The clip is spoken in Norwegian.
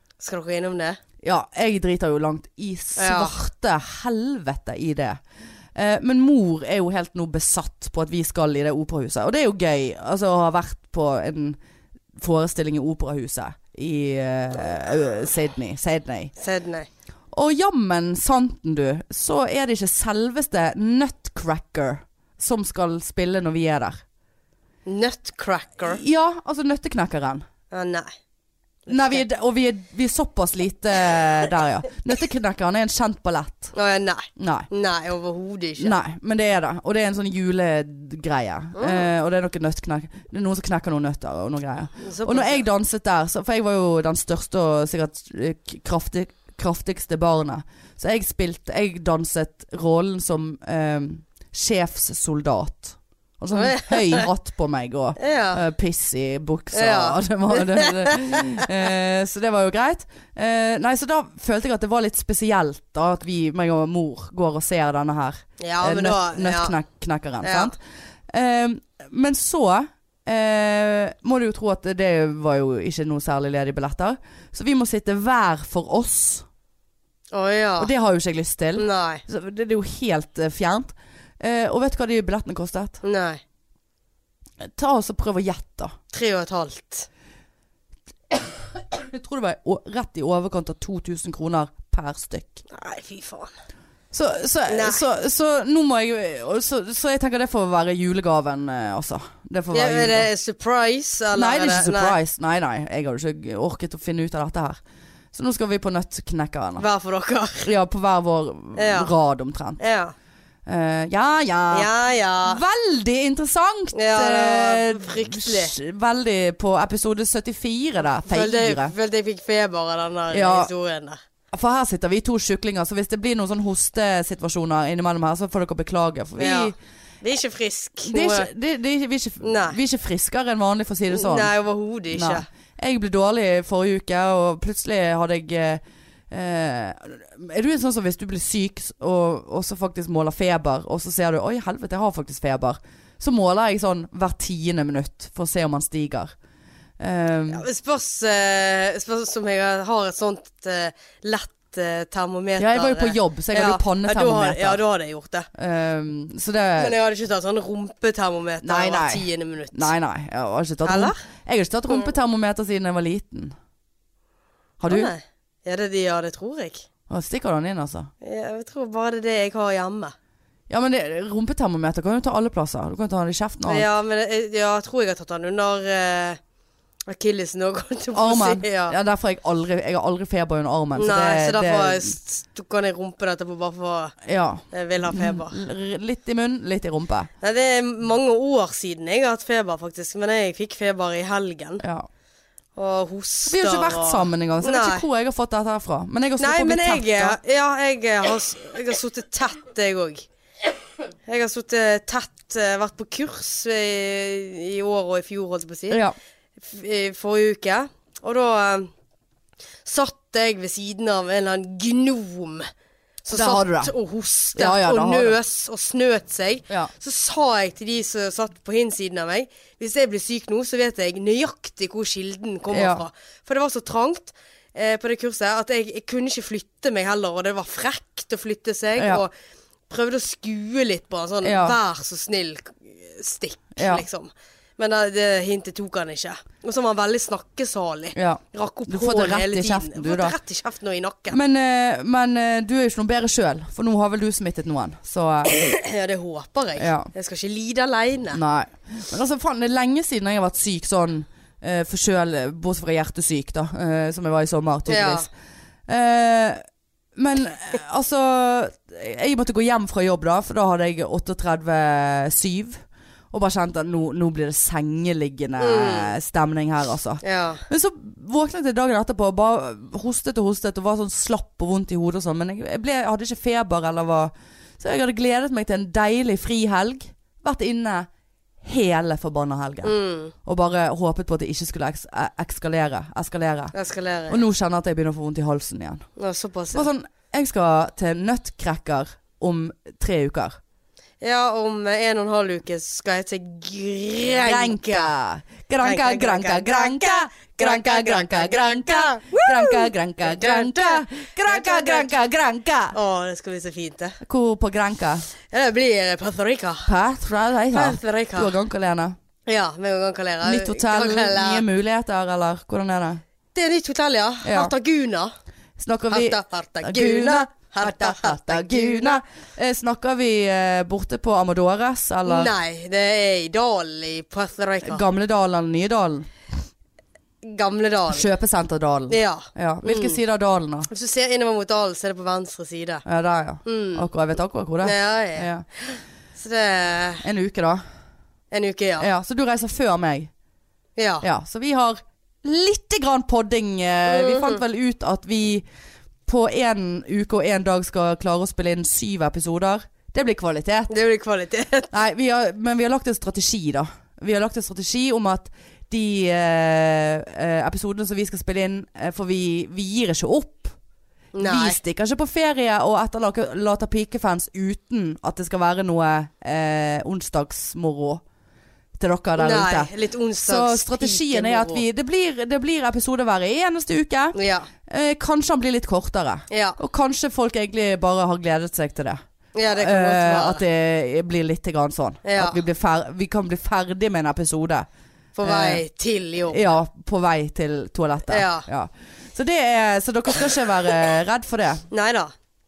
Skal dere innom det? Ja, jeg driter jo langt i svarte helvete i det. Eh, men mor er jo helt nå besatt på at vi skal i det operahuset. Og det er jo gøy. Altså å ha vært på en forestilling i operahuset i eh, Sydney. Sydney. Sydney. Og jammen santen, du, så er det ikke selveste Nutcracker som skal spille når vi er der. Nutcracker. Ja, altså Nøtteknekkeren. Å nei. Nei, vi er, d- og vi er, vi er såpass lite der, ja. Nøtteknekkeren er en kjent ballett. Å ja, nei. Nei. Nei, overhodet ikke. Nei, men det er det. Og det er en sånn julegreie. Eh, og det er noen nøttknekk Det er noen som knekker noen nøtter og noen greier. Så- Og når jeg danset der, så, for jeg var jo den største og sikkert eh, k- kraftig, kraftigste barnet, så jeg spilte Jeg danset rollen som eh, sjefssoldat. Og sånn høy hatt på meg og Ja. eh, piss i buksa. Ja. Det var, det, det. Eh, så det var jo greit. Eh, nei, så da følte jeg at det var litt spesielt da, at vi, meg og mor, går og ser denne her ja, eh, men da nøtt- ja. nøttknekkeren. Ja. Sant? Ehm, men så eh, må du jo tro at det var jo ikke noe særlig ledige billetter. Så vi må sitte hver for oss, Å ja. og det har jo ikke jeg lyst til. Nei. Så det det er jo helt eh, fjernt. Eh, og vet du hva de billettene kostet? Nei. Ta oss og Prøv å gjette. da. Tre og et halvt. Jeg tror det var i å- rett i overkant av 2000 kroner per stykk. Nei, fy faen. Så, så, Nei. så, så, nå må jeg og så, så jeg tenker det får være julegaven, eh, altså. Det får Ja, være er det julegaven. surprise, eller? Nei, det er ikke surprise. Nei, nei. Jeg hadde ikke orket å finne ut av dette her. Så nå skal vi på Nøttknekkeren. Hver for dere. Ja, på hver vår Ja. rad omtrent. Ja. Eh, ja, ja, Ja, ja. Veldig interessant. Ja, det var Eh, fryktelig. sj- Veldig på episode 74 der. Følte jeg, Feire. følte jeg fikk feber av den der Ja. historien der. For her sitter vi to kyklinger, så hvis det blir noen sånn hostesituasjoner innimellom her, så får dere beklage. For vi, Ja. Vi er ikke friske. det er ikke, det, det er ikke, vi, er ikke, Nei. vi er ikke friskere enn vanlig, for å si det sånn. Nei, overhodet ikke. Nei. Jeg ble dårlig forrige uke, og plutselig hadde jeg eh, eh, Er du en sånn som hvis du blir syk s- og, og så faktisk måler feber, og så ser du Oi, helvete, jeg har faktisk feber. Så måler jeg sånn hvert tiende minutt for å se om han stiger. Um, Ja, men Spørs, eh, spørs om jeg har et sånt eh, lett eh, termometer. ja, jeg var jo på jobb, så jeg hadde jo Ja, da pannetermometer. hadde- ja, da hadde jeg gjort det. Um, så det Men jeg hadde ikke tatt sånn rumpetermometer Nei, nei. hvert tiende minutt. Nei, nei. Jeg har ikke tatt, Eller? rump- jeg har ikke tatt rumpetermometer siden jeg var liten. Har du? Å, nei. Ja, det, ja, det tror jeg. Å, Stikker du den inn, altså? Ja, Jeg tror bare det er det jeg har hjemme. Ja, men det, rumpetermometer kan jo ta alle plasser. Du kan ta den i kjeften og alt. Ja, men jeg, ja, jeg tror jeg har tatt den under eh, akillesen òg. Armen. Ja. Ja, derfor har jeg aldri, jeg har aldri feber under armen. Nei, det, så derfor det- s- s- kan jeg rumpe dette på bare for ja. jeg vil ha feber. L- Litt i munn, litt i rumpe. Nei, det er mange år siden jeg har hatt feber, faktisk. Men jeg fikk feber i helgen. Ja. Og hoster Vi har ikke vært og- sammen engang, så jeg vet Nei. ikke hvor jeg har fått dette herfra. Men jeg har Nei, sittet på men mitt jeg, ja, tett. jeg har, s- jeg har sittet tett, jeg òg. Jeg har sittet tett, eh, vært på kurs i, i år og i fjor, holdt jeg på å si. da. Ja. f- i forrige uke. Og da eh, satt jeg ved siden av en eller annen gnom som Der har du satt det. og hostet Ja, ja, der og har du det. nøs og snøt seg. Ja. Så sa jeg til de som satt på hinsiden av meg Hvis jeg blir syk nå, så vet jeg nøyaktig hvor kilden kommer Ja. fra. For det var så trangt eh, på det kurset at jeg, jeg kunne ikke flytte meg heller, og det var frekt å flytte seg. Ja. Og prøvde å skue litt på han sånn Ja. Vær så snill, stikk, Ja. liksom. Men det, det hintet tok han ikke. Og så var han veldig snakkesalig. ja. Rakk opp Du får det håret rett hele i tiden. kjeften, Du du, får det da. rett i kjeften og i nakken. Men, eh, men eh, du er jo ikke noe bedre sjøl, for nå har vel du smittet noen. Så eh, ja, det håper jeg. Ja. Mm. Jeg skal ikke lide aleine. nei. Men altså, faen, det er lenge siden jeg har vært syk sånn uh, for sjøl, eh, bortsett fra hjertesyk, da, eh, som jeg var i sommer, Ja. tydeligvis. Eh, men eh, altså Jeg måtte gå hjem fra jobb da, for da hadde jeg 38,7. Og bare kjente at nå, nå blir det sengeliggende Mm. stemning her, altså. Ja. Men så våknet jeg dagen etterpå og bare hostet og hostet og var sånn slapp og vondt i hodet og sånn. Men jeg, jeg, ble, jeg hadde ikke feber eller hva. Så jeg hadde gledet meg til en deilig frihelg. Vært inne hele forbanna helgen. Mm. Og bare håpet på at det ikke skulle eks eh, eskalere. eskalere. Eskalerer. Og nå kjenner jeg at jeg begynner å få vondt i halsen igjen. Ja, såpass. Bare sånn, jeg skal til nøttkrekker om tre uker. Ja, om eh, en og en halv uke skal jeg til Grenke. Granka, granka, granka. Granka, granka, granka. Granka, granka, granka. Granka, granka, granka. Å, det skal bli så fint, det. Hvor på granka? Ja, det blir eh, Puerto Rico. Pat fra deg, ja. Puerto Du Rico. har gang, Lene. Ja, med en gang kalera. Nytt hotell, nye muligheter, eller hvordan er det? Det er nytt hotell, ja. Ja. Hartaguna. Snakker vi Harta, Hartaguna. Harta, Hartaguna. Eh, Snakker vi eh, borte på Amadores, eller Nei, det er i dalen i Puerto Rico. Gamledalen eller Nydalen? Gamledalen. Kjøpesenterdalen. Ja. Ja. Hvilken side av dalen, da? Hvis du ser innover mot dalen, så er det på venstre side. Mm. Ja, der, ja. Akkurat, jeg vet akkurat hvor det er. Ja, ja. Ja. Så det er En uke, da. en uke, ja. Ah. Ja, så du reiser før meg. Ja. Ja, så vi har lite grann podding. eh, Vi Mhm. fant vel ut at vi på én uke og én dag skal klare å spille inn syv episoder. Det blir kvalitet. Det blir kvalitet. Nei, vi har, men vi har lagt en strategi, da. Vi har lagt en strategi om at de eh, eh, episodene som vi skal spille inn eh, For vi, vi gir ikke opp. Nei. Vi stikker ikke på ferie og etterlater pikefans uten at det skal være noe eh, onsdagsmoro til dere der Nei, ute. litt Så onsdags strategien er at vi, det, blir, det blir episode hver eneste uke. Ja. Eh, kanskje han blir litt kortere. Ja, Og kanskje folk egentlig bare har gledet seg til det. ja det kan godt Eh, være. at det blir litt grann sånn. Ja. At vi, blir fer vi kan bli ferdig med en episode. På eh, vei til jobb. Ja, på vei til toalettet. Ja. Så, det er, så dere skal ikke være redd for det. Nei da.